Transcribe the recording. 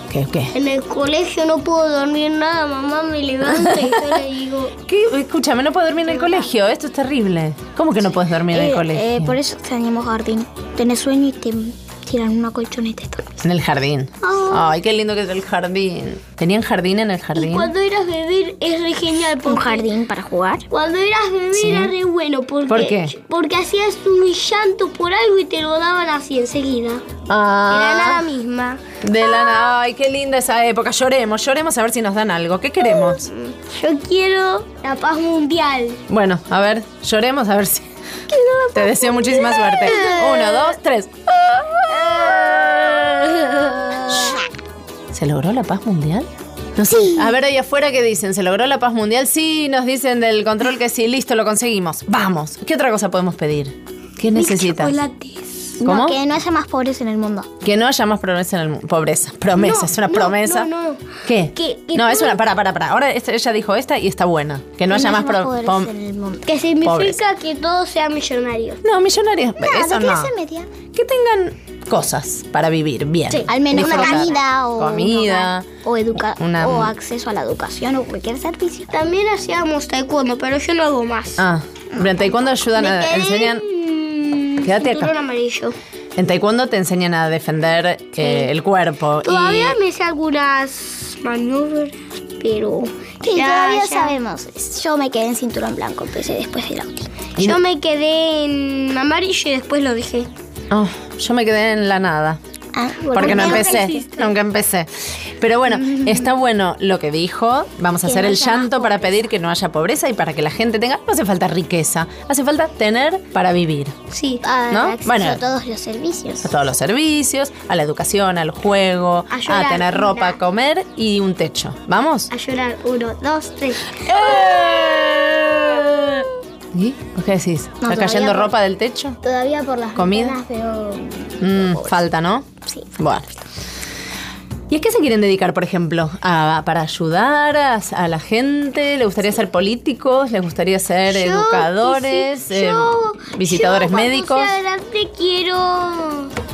¿Qué? ¿Qué? En el colegio no puedo dormir nada, mamá me levanta y yo le digo, ¿Qué? Escúchame, no puedo dormir en el colegio. Esto es terrible. ¿Cómo que no puedes dormir en el Eh, colegio? eh, por eso extrañamos jardín. Tenés sueño y te tiran una colchoneta y. En el jardín. Ah. Ay, qué lindo que es el jardín. ¿Tenían jardín en el jardín? cuando eras bebé es re genial. Un jardín para jugar. Cuando eras bebé Sí. era re bueno. Porque, ¿Por qué? Porque hacías un llanto por algo y te lo daban así enseguida. Ah. Era nada misma. De la nada. Ay, qué linda esa época. Lloremos, lloremos a ver si nos dan algo. ¿Qué queremos? Yo quiero la paz mundial. Bueno, a ver, lloremos a ver si. Te deseo muchísima suerte. Uno, dos, tres. ¿Se logró la paz mundial? No sé. A ver, ahí afuera, ¿qué dicen? ¿Se logró la paz mundial? Sí, nos dicen del control que sí, listo, lo conseguimos. Vamos. ¿Qué otra cosa podemos pedir? ¿Qué necesitas? ¿Cómo? No, que no haya más pobres en el mundo. Que no haya más promesa en el mundo. Pobreza. Promesa, No, es una no, promesa. no, no. ¿Qué? Que- que no, es una. Para, para, para. Ahora esta- ella dijo esta y está buena. Que no haya más. pro- pom- Que significa Pobreza. que todos sean millonarios. No, millonarios. eso no. media. Que tengan cosas para vivir bien. Al menos una comida o, Comida. o, educa una- o acceso a la educación o cualquier servicio. También hacíamos taekwondo, pero yo no hago más. Ah, en taekwondo ayudan a, enseñan. Quédate acá. Cinturón amarillo. En taekwondo te enseñan a defender eh, el cuerpo. Todavía y me sé algunas maniobras, pero Sí, ya- todavía ya. sabemos. Yo me quedé en cinturón blanco, empecé después del auto. Yo me quedé en amarillo y después lo dejé. Oh, yo me quedé en la nada. Ah, Porque no empecé, nunca empecé. Pero bueno, está bueno lo que dijo. Vamos a Que hacer no el llanto para pedir que no haya pobreza y para que la gente tenga. No hace falta riqueza, hace falta tener para vivir. Sí. ¿No? acceso Bueno. a todos los servicios. A todos los servicios, a la educación, al juego, A a, tener ropa, a comer y un techo. ¿Vamos? A llorar. Uno, dos, tres. ¿Y? ¿Vos ¿Qué decís? No, ¿Está cayendo por- ropa del techo? Todavía por las ¿Comida? veo... Mm, falta, ¿no? Sí. Bueno. ¿Y a qué se quieren dedicar, por ejemplo? ¿A- ¿Para ayudar a, a la gente? ¿Le gustaría ser políticos? ¿Les gustaría ser Yo educadores? eh, yo- ¿Visitadores yo médicos? sea grande quiero